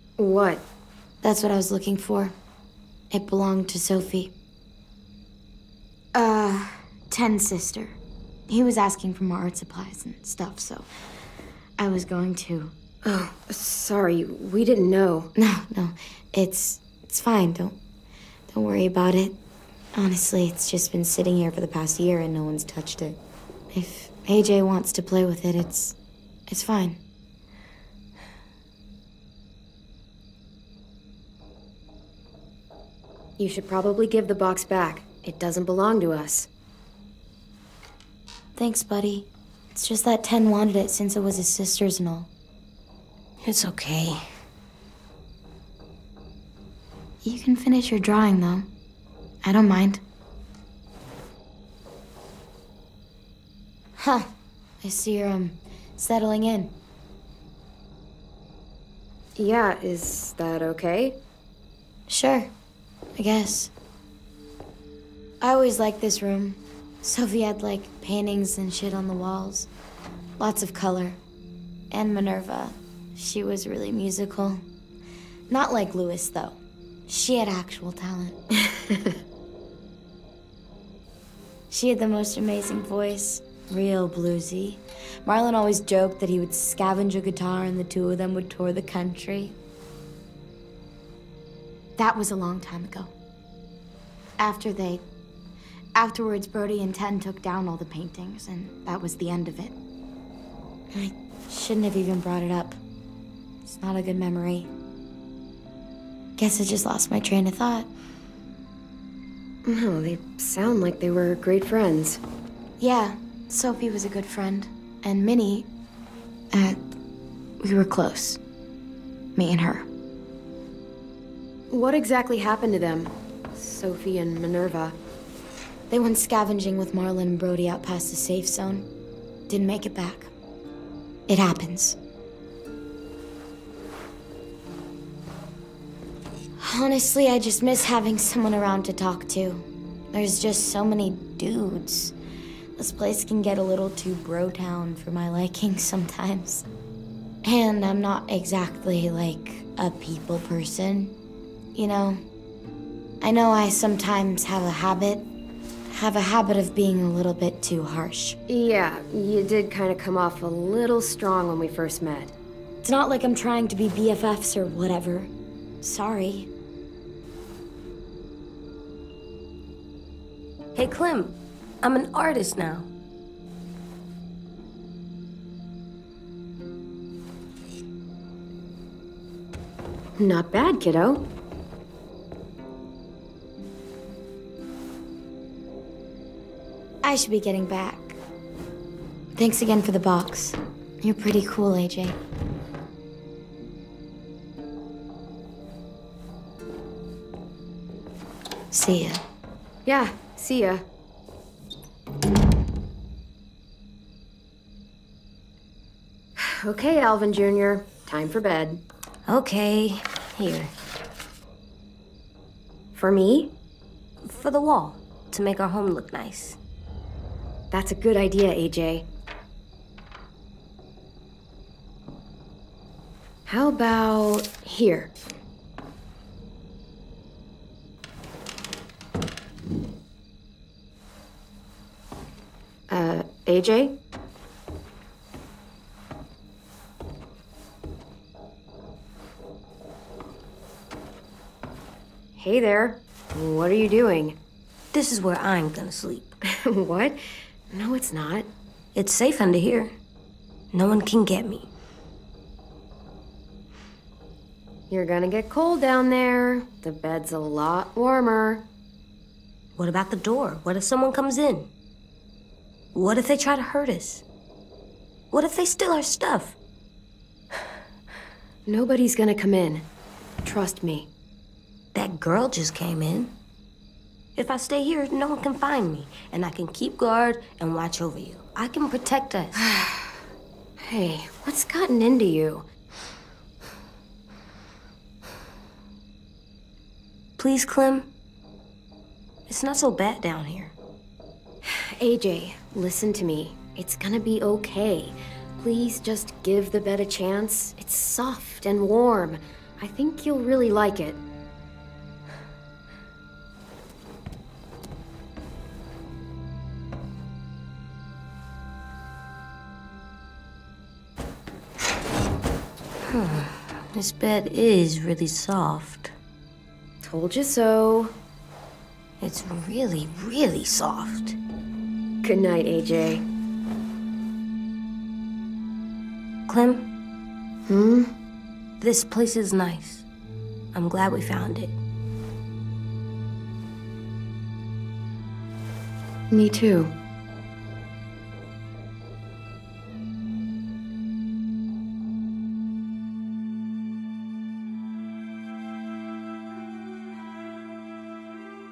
What? that's what I was looking for. It belonged to Sophie. Uh, Tenn's sister. He was asking for more art supplies and stuff, so I was going to. Oh, sorry, we didn't know. No, no, it's it's fine. Don't don't worry about it. Honestly, it's just been sitting here for the past year and no one's touched it. If AJ wants to play with it, it's it's fine. You should probably give the box back. It doesn't belong to us. Thanks, buddy. It's just that Tenn wanted it since it was his sister's and all. It's okay. You can finish your drawing though. I don't mind. Huh. I see you're um settling in. Yeah, is that okay? Sure. I guess. I always liked this room. Sophie had like paintings and shit on the walls. Lots of color. And Minerva. She was really musical. Not like Louis, though. She had actual talent. she had the most amazing voice. Real bluesy. Marlon always joked that he would scavenge a guitar and the two of them would tour the country. that was a long time ago. After they. Afterwards, Brody and Tenn took down all the paintings, and that was the end of it. I shouldn't have even brought it up. It's not a good memory. Guess I just lost my train of thought. No, they sound like they were great friends. Yeah, Sophie was a good friend. And Minnie. Uh, we were close. Me and her. What exactly happened to them? Sophie and Minerva. They went scavenging with Marlon and Brody out past the safe zone. Didn't make it back. It happens. Honestly, I just miss having someone around to talk to. There's just so many dudes. This place can get a little too bro town for my liking sometimes. And I'm not exactly like a people person, you know? I know I sometimes have a habit, have a habit of being a little bit too harsh. Yeah, you did kind of come off a little strong when we first met. It's not like I'm trying to be BFFs or whatever. Sorry. Hey, Clem, I'm an artist now. Not bad, kiddo. I should be getting back. Thanks again for the box. You're pretty cool, AJ. See ya. Yeah, see ya. Okay, Alvin Jr., time for bed. Okay, here. For me? For the wall, to make our home look nice. That's a good idea, AJ. How about here? Uh, AJ? Hey there. What are you doing? This is where I'm gonna sleep. what? No, it's not. It's safe under here. No one can get me. You're gonna get cold down there. The bed's a lot warmer. What about the door? What if someone comes in? What if they try to hurt us? What if they steal our stuff? Nobody's gonna come in. Trust me. That girl just came in. If I stay here, no one can find me, and I can keep guard and watch over you. I can protect us. hey, what's gotten into you? Please, Clem. It's not so bad down here. AJ, listen to me. It's gonna be okay. Please just give the bed a chance. It's soft and warm. I think you'll really like it. This bed is really soft. Told you so. It's really, really soft. Good night, AJ. Clem, Hmm? this place is nice. I'm glad we found it. Me too.